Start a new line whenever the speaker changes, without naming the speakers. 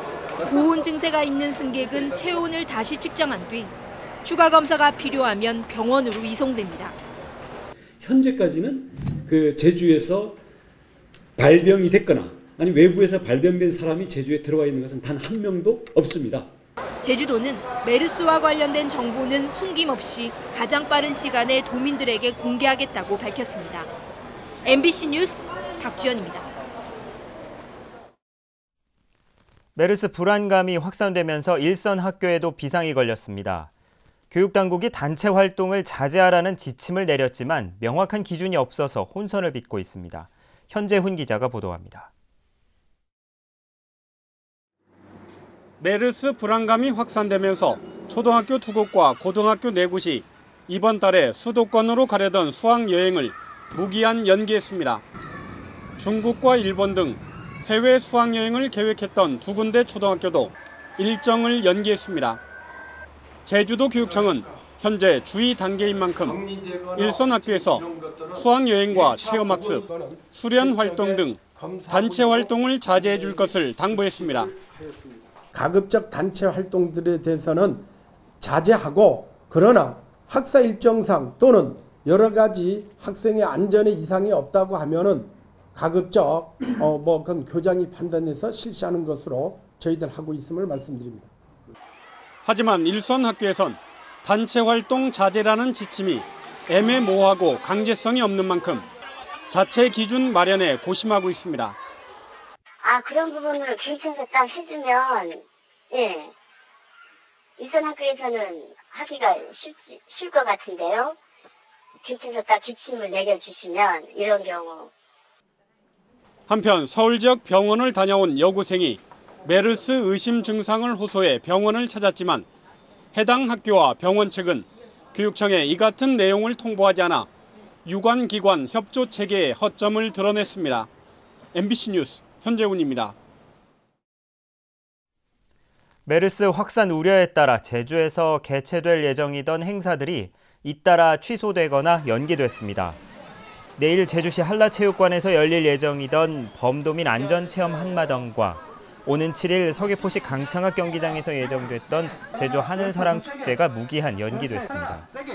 고온 증세가 있는 승객은 체온을 다시 측정한 뒤 추가 검사가 필요하면 병원으로 이송됩니다.
현재까지는 그 제주에서 발병이 됐거나 아니 외부에서 발병된 사람이 제주에 들어와 있는 것은 단 한 명도 없습니다.
제주도는 메르스와 관련된 정보는 숨김없이 가장 빠른 시간에 도민들에게 공개하겠다고 밝혔습니다. MBC 뉴스 박주연입니다.
메르스 불안감이 확산되면서 일선 학교에도 비상이 걸렸습니다. 교육당국이 단체 활동을 자제하라는 지침을 내렸지만 명확한 기준이 없어서 혼선을 빚고 있습니다. 현재훈 기자가 보도합니다.
메르스 불안감이 확산되면서 초등학교 두 곳과 고등학교 네 곳이 이번 달에 수도권으로 가려던 수학 여행을 무기한 연기했습니다. 중국과 일본 등 해외 수학 여행을 계획했던 두 군데 초등학교도 일정을 연기했습니다. 제주도 교육청은 현재 주의 단계인 만큼 일선 학교에서 수학 여행과 체험 학습, 수련 활동 등 단체 활동을 자제해 줄 것을 당부했습니다.
가급적 단체 활동들에 대해서는 자제하고 그러나 학사 일정상 또는 여러 가지 학생의 안전에 이상이 없다고 하면은 가급적 어 뭐 그건 교장이 판단해서 실시하는 것으로 저희들 하고 있음을 말씀드립니다.
하지만 일선 학교에선 단체 활동 자제라는 지침이 애매모호하고 강제성이 없는 만큼 자체 기준 마련에 고심하고 있습니다.
아, 그런 부분을 교육청에서 딱 해주면, 예. 일선 학교에서는 하기가 쉴것 같은데요. 교육청에서 딱 지침을 내려주시면, 이런 경우.
한편 서울 지역 병원을 다녀온 여고생이 메르스 의심 증상을 호소해 병원을 찾았지만 해당 학교와 병원 측은 교육청에 이 같은 내용을 통보하지 않아 유관 기관 협조 체계의 허점을 드러냈습니다. MBC 뉴스 현재훈입니다.
메르스 확산 우려에 따라 제주에서 개최될 예정이던 행사들이 잇따라 취소되거나 연기됐습니다. 내일 제주시 한라체육관에서 열릴 예정이던 범도민 안전체험 한마당과 오는 7일 서귀포시 강창학 경기장에서 예정됐던 제주 하늘사랑 축제가 무기한 연기됐습니다.